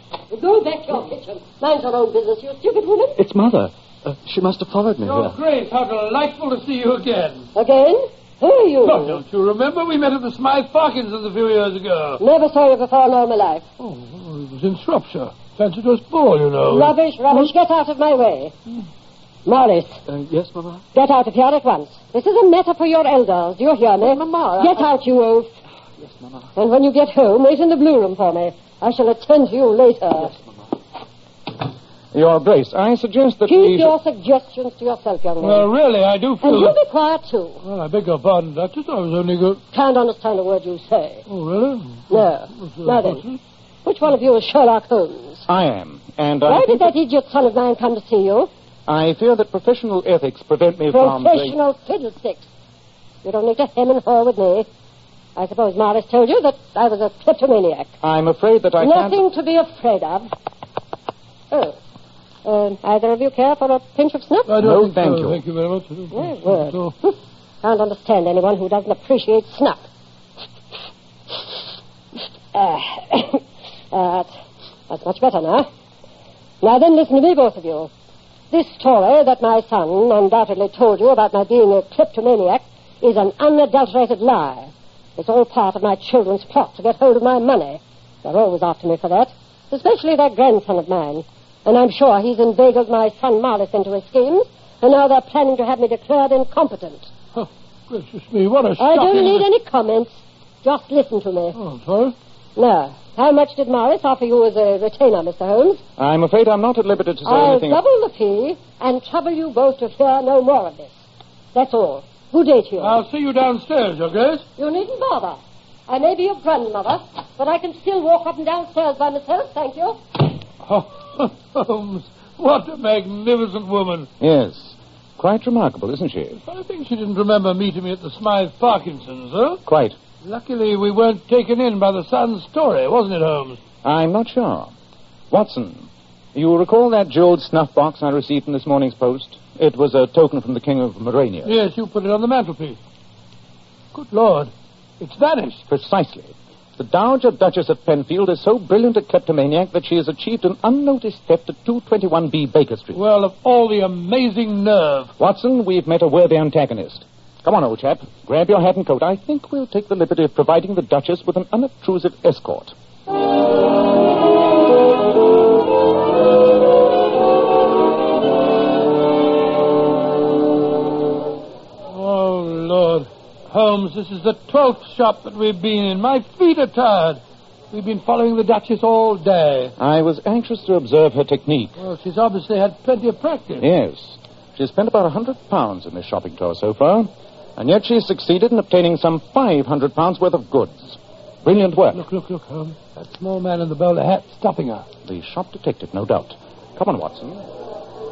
Go back to your kitchen. Mind your own business, you stupid woman. It's Mother. Uh, she must have followed me Your here. Grace, how delightful to see you again. Again? Who are you? Oh, don't you remember we met at the Smythe Parkinson's a few years ago? Never saw you before in all my life. Oh, it was in Shropshire. Fancy it was Paul, you Oh. know. Rubbish, rubbish. Get out of my way. Morris, Uh, yes, Mama? get out of here at once. This is a matter for your elders. Do you hear me? Mama, I- Get out, you oaf. Yes, Mama. And when you get home, wait in the blue room for me. I shall attend to you later. Your Grace, I suggest that we. Keep should- your suggestions to yourself, young man. Well, really, I do and uh, feel... you that- be quiet, too. Well, I beg your pardon, Duchess. I was only go... Can't understand a word you say. Oh, really? No. Now then, which one of you is Sherlock Holmes? I am. And I, Why think did that idiot son of mine come to see you? I fear that professional ethics prevent me from. Professional fiddlesticks. You don't need to hem and haw with me. I suppose Morris told you that I was a kleptomaniac. I'm afraid that I can't. Nothing to be afraid of. Oh. Um, either of you care for a pinch of snuff? I don't No, think thank so. you. Thank you very much. My word. Can't understand anyone who doesn't appreciate snuff. Ah, that's, uh, that's much better now. Now then, listen to me, both of you. This story that my son undoubtedly told you about my being a kleptomaniac is an unadulterated lie. It's all part of my children's plot to get hold of my money. They're always after me for that, especially that grandson of mine. And I'm sure he's inveigled my son Marlis into his schemes, and now they're planning to have me declared incompetent. Oh, gracious me, what a I don't shocking- need any comments. Just listen to me. Oh, sorry? Now, how much did Morris offer you as a retainer, Mr. Holmes? I'm afraid I'm not at liberty to say I'll anything. double the fee and trouble you both to hear no more of this. That's all. Good day to you. I'll see you downstairs, Your Grace. You needn't bother. I may be your grandmother, but I can still walk up and downstairs by myself, thank you. Oh, Holmes, what a magnificent woman. Yes. Quite remarkable, isn't she? I think she didn't remember meeting me at the Smythe Parkinson's, huh? Quite. Luckily, we weren't taken in by the sun's story, wasn't it, Holmes? I'm not sure. Watson, you recall that jeweled snuff box I received in this morning's post? It was a token from the King of Morania. Yes, you put it on the mantelpiece. Good Lord, it's vanished. Precisely. The Dowager Duchess of Penfield is so brilliant a kleptomaniac that she has achieved an unnoticed theft at 221B Baker Street. Well, of all the amazing nerve. Watson, we've met a worthy antagonist. Come on, old chap. Grab your hat and coat. I think we'll take the liberty of providing the Duchess with an unobtrusive escort. Oh, Lord. Holmes, this is the twelfth shop that we've been in. My feet are tired. We've been following the Duchess all day. I was anxious to observe her technique. Well, she's obviously had plenty of practice. Yes. She's spent about a hundred pounds in this shopping tour so far, and yet she's succeeded in obtaining some five hundred pounds worth of goods. Brilliant work. Look, look, look, Holmes. That small man in the bowler hat stopping her. The shop detective, no doubt. Come on, Watson.